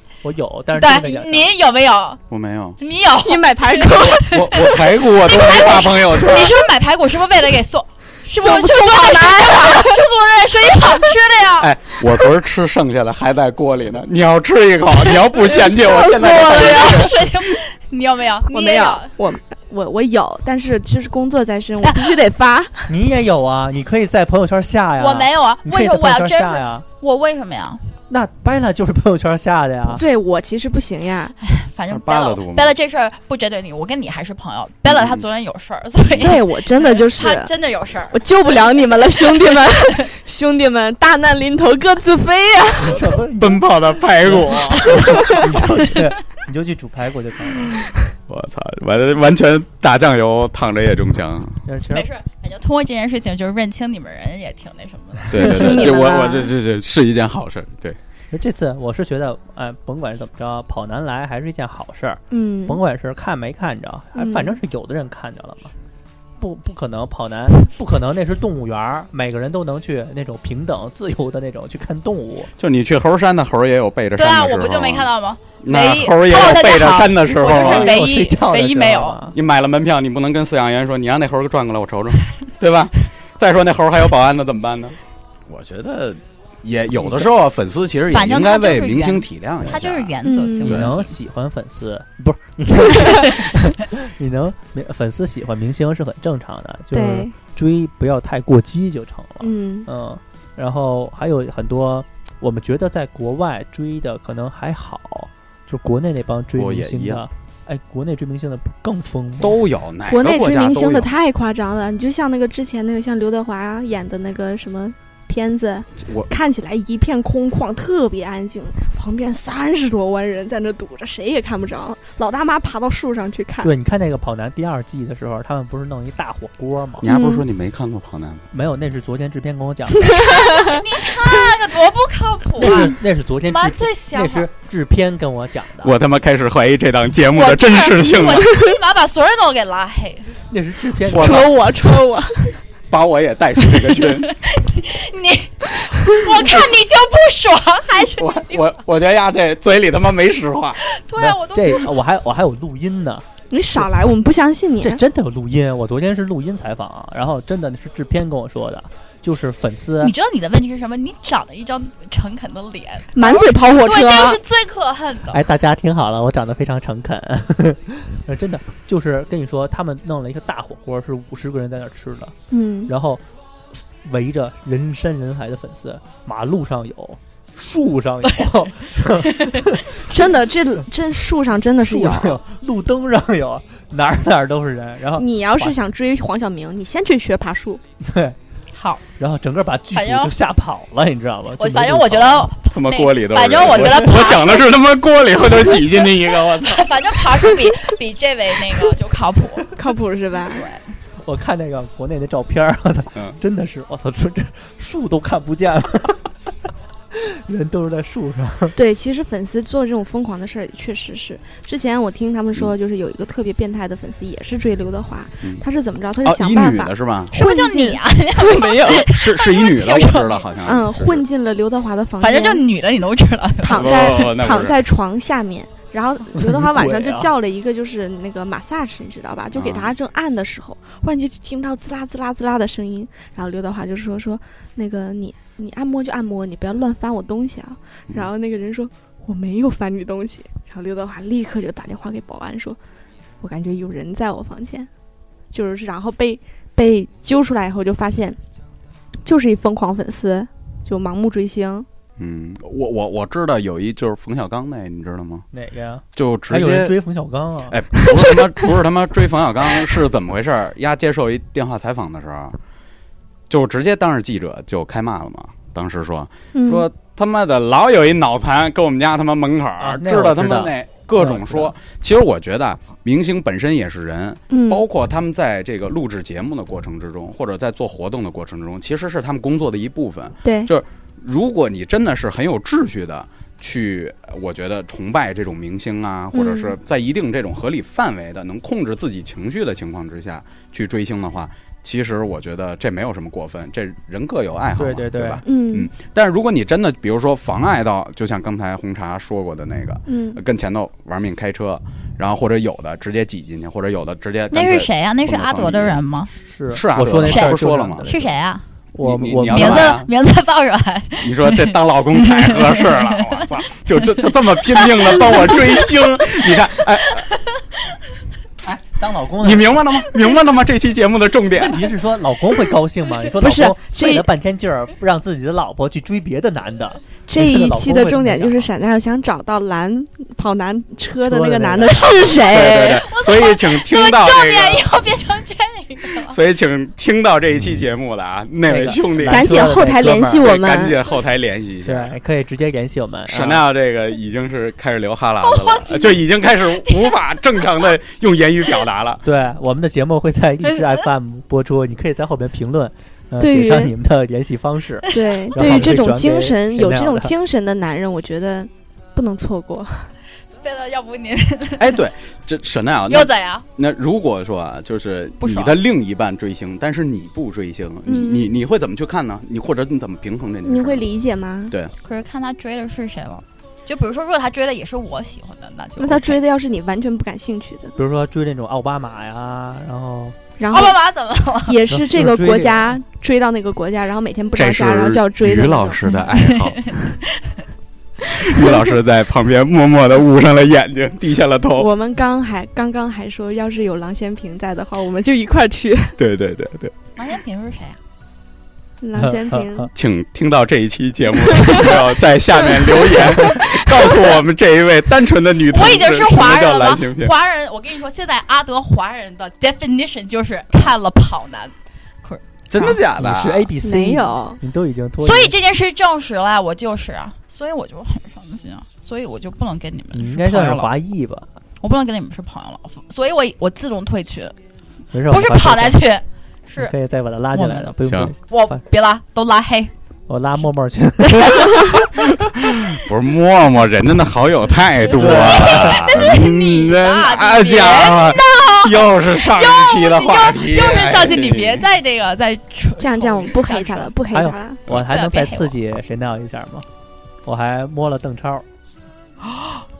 我有， 但是就那两对，张你有没有？我没有，你有？你买排骨，我我排骨我都没发朋友圈 你。是不是买排骨？是不是为了 给宋？是不是宋就坐在水就坐在水一旁吃的呀？哎，我昨儿吃剩下的还在锅里呢。你要吃一口，你要不嫌弃，我现 在我就知啊 道水晶，你有 没有？我你没也有，我我我有，但是就是工作在身， 我必须得发。你也有啊，你可以在朋友圈下呀，我没，有啊。你可为以什在么我朋友圈要真下是呀，我为什么呀？那掰了就是朋友圈下的呀，对我其实不行呀，反正巴 Bella 勒图吗嗯 Bella 这事儿不针对你，我跟你还是朋友。Bella 她昨天有事儿，所以对我真哎的就是她真的有事儿。我救不了你们了，兄弟们， 兄弟们，大难临头各自飞呀、你就奔跑的排骨。啊 你就 去你就去煮排骨就可以了。我操，完完全呃打酱油，躺着也中 枪。但是其没实事，反正通过这件事情，就是认清你们人也挺那什么的。对对听对，你就们我了我这这这是一件好事，对。这次我是觉得，哎，甭管是怎么着，跑男来还是一件好事儿。嗯，甭管是看没看着，哎，嗯反正是有的人看着了嘛。不，不可能跑男，不可能那是动物园儿，每个人都能去那种平等、自由的那种去看动物。就你去猴山的猴儿也有背着对山的时候，啊，我不就没看？到吗？那没猴儿也有背着山的时候我就是啊。唯哦我睡一觉的唯一时候没有啊你买了门票，你不能跟饲养员说你让那猴儿给转过来，我 瞅瞅，对吧？再说那猴儿还有保安的怎么办呢？我觉得也有的时候啊粉丝其实也反正应该他就是为原明星体谅一下。她就是原则嗯性你的对能问题。喜欢粉丝， 不是？ 你能明粉丝喜欢明星是很正常的，就是对，追不要太过激就成了。嗯，嗯，然后还有很多我们觉得在国外追的可能还好，就国内那帮追我明也星一的样，哎，国内追明星的不更疯吗？都有哎哪国个内国追家明都星的有。太夸张了，你就像那个之前那个像刘德华演的那个什么片子我看起来一片空旷，特别安静，旁边三十多万人在那堵着，谁也看不着。老大妈爬到树上去看，对，你看那个跑男第二季的时候，他们不是弄一大火锅吗？你还不嗯是说你没看过《跑男》吗？没有，那是昨天制片跟我讲的，那个多不靠谱那啊！是那是昨天制麻醉想那是制片跟我讲的，我他妈开始怀疑这档节目我的真实性我了，立马把所有人都给拉 黑。那是制片。我操戳我戳我，把我也带出这 个群。你，我看你就不爽，还是我你就我我觉得呀，这嘴里他妈没 实话。对啊？我都这我还我还有录音呢，你少来，我们不相信你这。真的有录音。我昨天是录音采访啊，然后真的是制片跟我说的，就是粉丝你知道你的问题是什么？你长了一张诚恳的脸，满嘴跑火对，车，这个是最可恨的。哎，大家听好了，我长得非常诚恳， 呃真的就是跟你说，他们弄了一个大火锅，是五十个人在那儿吃的，嗯，然后围着人山人海的粉丝，马路上有，树上 有，哎真的，这这树上真的是树有。上有，路灯上有，哪儿哪儿都是人，然后你要是想追黄晓明，你先去学爬树。对，好，然后整个把剧反组正就吓跑了，你知道吗？我就没反正地我觉方了得，他妈那锅里都是反人。正我觉得我爬想的是他妈锅里会头挤进去一 个，我操！ 反正爬树比比这位那个就靠谱。 靠谱是吧？我看那个国内的照片儿， 我操嗯，真的是，我操，这这树都看不见了， 人都是在树上。对，其实粉丝做这种疯狂的事儿，确实是。之前我听他们说，就是有一个特别变态的粉丝，也是追刘德华嗯，他是怎么着？他哦是，想一办女法的，是吧？是不是就你啊？没有， 是是一女 的，我知道，好像啊是嗯，是混进了刘德华的房间， 反正就女的你都知道。 躺不不在哦不那不是 躺在床下面。然后刘德华晚上就鬼啊叫了一个就是那个 massage，你知道吧？嗯就给他正按的时候，忽然就听到滋啦滋啦滋啦的声音。然后刘德华就说说那个你你按摩就按摩，你不要乱翻我东西啊。嗯然后那个人说我没有翻你东西。然后刘德华立刻就打电话给保安说，我感觉有人在我房间，就是然后被被揪出来以后就发现，就是一疯狂粉丝，就盲目追星。嗯，我我我知道有一就是冯小刚那，你知道吗？哪个呀？就直还有人接。追冯小刚啊？哎，不是他妈，不是他妈追冯小刚是怎么回事儿？丫接受一电话采访的时候，就直接当着记者就开骂了嘛。当时说嗯、说他妈的老有一脑残跟我们家他妈门口儿啊，那知我道他知妈道那各种那我说。其实我觉得啊明星本身也是人，嗯包括他们在这个录制节目的过程之中，或者在做活动的过程之中，其实是他们工作的一部分。对就，如果你真的是很有秩序的去，呃我觉得崇拜这种明星啊，嗯或者是在一定这种合理范围的能控制自己情绪的情况之下去追星的话，其实我觉得这没有什么过分，这人各有爱好嘛，对对对吧？嗯嗯但是如果你真的，比如说妨碍到，就像刚才红茶说过的那个，呃嗯跟前头玩命开车，然后或者有的直接挤进去，或者有的直接干那脆是？谁啊？那是阿德的人吗？是是啊我说那是事啊儿不是说了就是吗这样的啊是谁？啊？我你你我你要明名干嘛白呀字名字报出来，你说这当老公太合适 了，我操！就这就这么拼命的帮我追星，你看， 哎，当老公的你明白了吗？明白了吗？这期节目的重点问，题是说老公会高兴吗？你说不老是公这费了半天劲儿，不让自己的老婆去追别的男的，这一期的重点就是老公会怎么想闪亮想找到拦跑男车的那车的那个个男的是对对谁？对，所以请哎怎听么到重 这点个，哎又变成这个 了？所以请听到这一期节目的啊，嗯那位兄弟，赶紧后台联系我对们。赶紧后台联系一下。对，可以直接联系我啊们。啊沈娜这个已经是开始流哈喇 子了，就已经开始无法正常的用言语表达了。对，我们的节目会 在荔枝 FM 播出，你可以在后面评论，呃，对于写上你们的联系方式。 对，后对于这种转给精神沈有亮这种的精神的男人，我觉得不能错过。 对了，要不您哎，对，这沈娜啊，那 又怎样？那如果说啊，就是不你爽的另一半追星，但是你不追星，你嗯你你会怎么去看呢？你或者你怎么平衡这件事？你会？理解吗？可是看他追的是谁了。就比如说，如果他追的也是我喜欢的，那就那他追的要是你完全不感兴趣的，比如说追那种奥巴马呀，然后然奥后巴马怎么了？也是这就个追国这个家追到那个国家，然后每天不着家，然后就要追的那种。师哎的爱好。于老师在旁边默默的捂上了眼睛，低下了头。我们刚还刚刚还说，要是有郎咸平在的话，我们就一块儿 去。对对对对，王建平是谁啊？郎咸平 请听到这一期节目的朋友在下面留言，告诉我们这一位单纯的女同 我志已经是什么华叫人了蓝星片。华人，我跟你说，现在阿德华人的 definition 就是看了跑男。真的假的？你是 A B C，没有，你都已经脱离，所以这件事证实了，我就是啊，所以我就很伤心啊，所以我就不能跟你你们应是该朋算友是了，华裔吧？我不能跟你们是朋友了，所以我我自动退群，没事，不是我把跑这来个去，你是可以再把他拉进来的，不用行不用，我反别拉，都拉黑，我拉默默去。不是默默，人家那好友太多 了。但是你的那你别家伙哎又是上一期的话题，又是上去，你哎别再这个再这样这样，我们不黑他了，不黑他哎呦了。我还对啊能别再黑刺我激谁那样一下吗？我还摸了邓 超。